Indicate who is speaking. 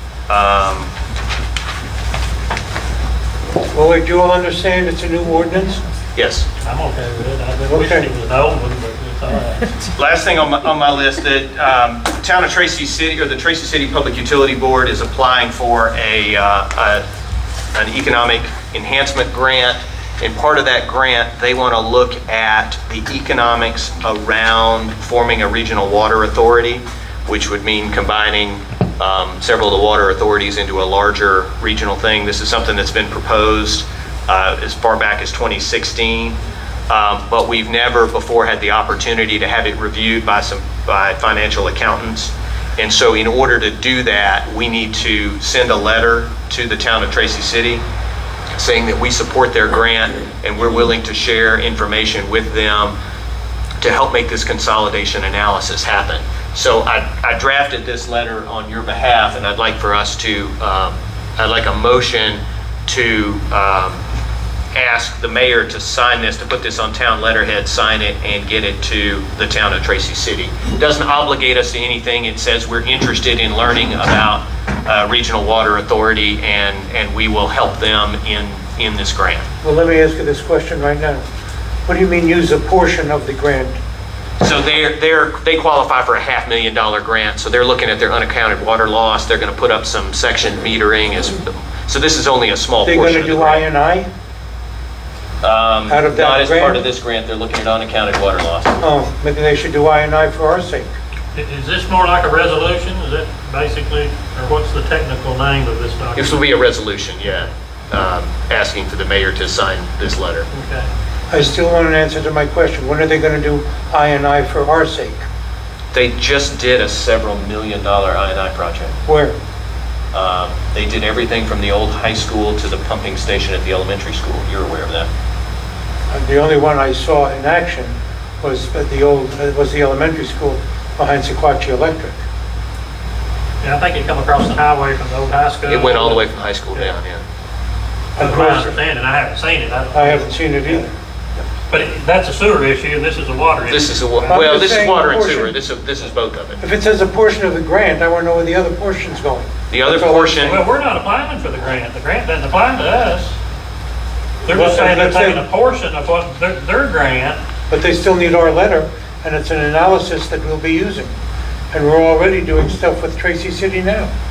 Speaker 1: Um,
Speaker 2: Well, we do understand it's a new ordinance.
Speaker 1: Yes.
Speaker 3: I'm okay with it. I've been wishing
Speaker 2: Okay.
Speaker 3: it was an old one, but it's all right.
Speaker 1: Last thing on my, on my list, that um, Town of Tracy City, or the Tracy City Public Utility Board is applying for a, uh, a- an economic enhancement grant. And part of that grant, they want to look at the economics around forming a regional water authority, which would mean combining um, several of the water authorities into a larger regional thing. This is something that's been proposed uh, as far back as 2016. Um, but we've never before had the opportunity to have it reviewed by some, by financial accountants. And so in order to do that, we need to send a letter to the town of Tracy City saying that we support their grant and we're willing to share information with them to help make this consolidation analysis happen. So I, I drafted this letter on your behalf, and I'd like for us to, um, I'd like a motion to um, ask the mayor to sign this, to put this on town letterhead, sign it, and get it to the town of Tracy City. Doesn't obligate us to anything. It says we're interested in learning about uh, Regional Water Authority, and, and we will help them in, in this grant.
Speaker 2: Well, let me ask you this question right now. What do you mean use a portion of the grant?
Speaker 1: So they're, they're, they qualify for a half million dollar grant, so they're looking at their unaccounted water loss, they're gonna put up some section metering as, so this is only a small
Speaker 2: They're
Speaker 1: portion of
Speaker 2: going to
Speaker 1: the
Speaker 2: do I
Speaker 1: grant.
Speaker 2: and I?
Speaker 1: Um,
Speaker 2: out of that
Speaker 1: Not as part
Speaker 2: grant?
Speaker 1: of this grant, they're looking at unaccounted water loss.
Speaker 2: Oh, maybe they should do I and I for our sake.
Speaker 3: I- Is this more like a resolution? Is that basically, or what's the technical name of this
Speaker 1: This
Speaker 3: document?
Speaker 1: will be a resolution, yeah, um, asking for the mayor to sign this letter.
Speaker 3: Okay.
Speaker 2: I still want an answer to my question. When are they going to do I and I for our sake?
Speaker 1: They just did a several million dollar INI project.
Speaker 2: Where?
Speaker 1: Um, They did everything from the old high school to the pumping station at the elementary school, you're aware of that?
Speaker 2: And The only one I saw in action was at the old, uh, was the elementary school behind Sequatchie Electric.
Speaker 3: Yeah, I think it come across the highway from the old high school.
Speaker 1: It went all the way from high school down, yeah.
Speaker 3: That's my understanding. I haven't seen it. I don't-
Speaker 2: I haven't seen it either.
Speaker 3: But it- that's a sewer issue and this is a water issue.
Speaker 1: This is, a wa-
Speaker 2: I'm
Speaker 1: well,
Speaker 2: just
Speaker 1: this is
Speaker 2: saying
Speaker 1: water and
Speaker 2: portion.
Speaker 1: sewer, this is, this is both of it.
Speaker 2: If it says a portion of the grant, I want to know where the other portion's going.
Speaker 1: The other
Speaker 2: That's all I'm
Speaker 1: portion,
Speaker 3: Well, we're not applying for the grant. The grant doesn't apply to us. They're just saying they're
Speaker 2: Well, that's it.
Speaker 3: taking a portion of what, their, their grant.
Speaker 2: But they still need our letter, and it's an analysis that we'll be using. And we're already doing stuff with Tracy City now.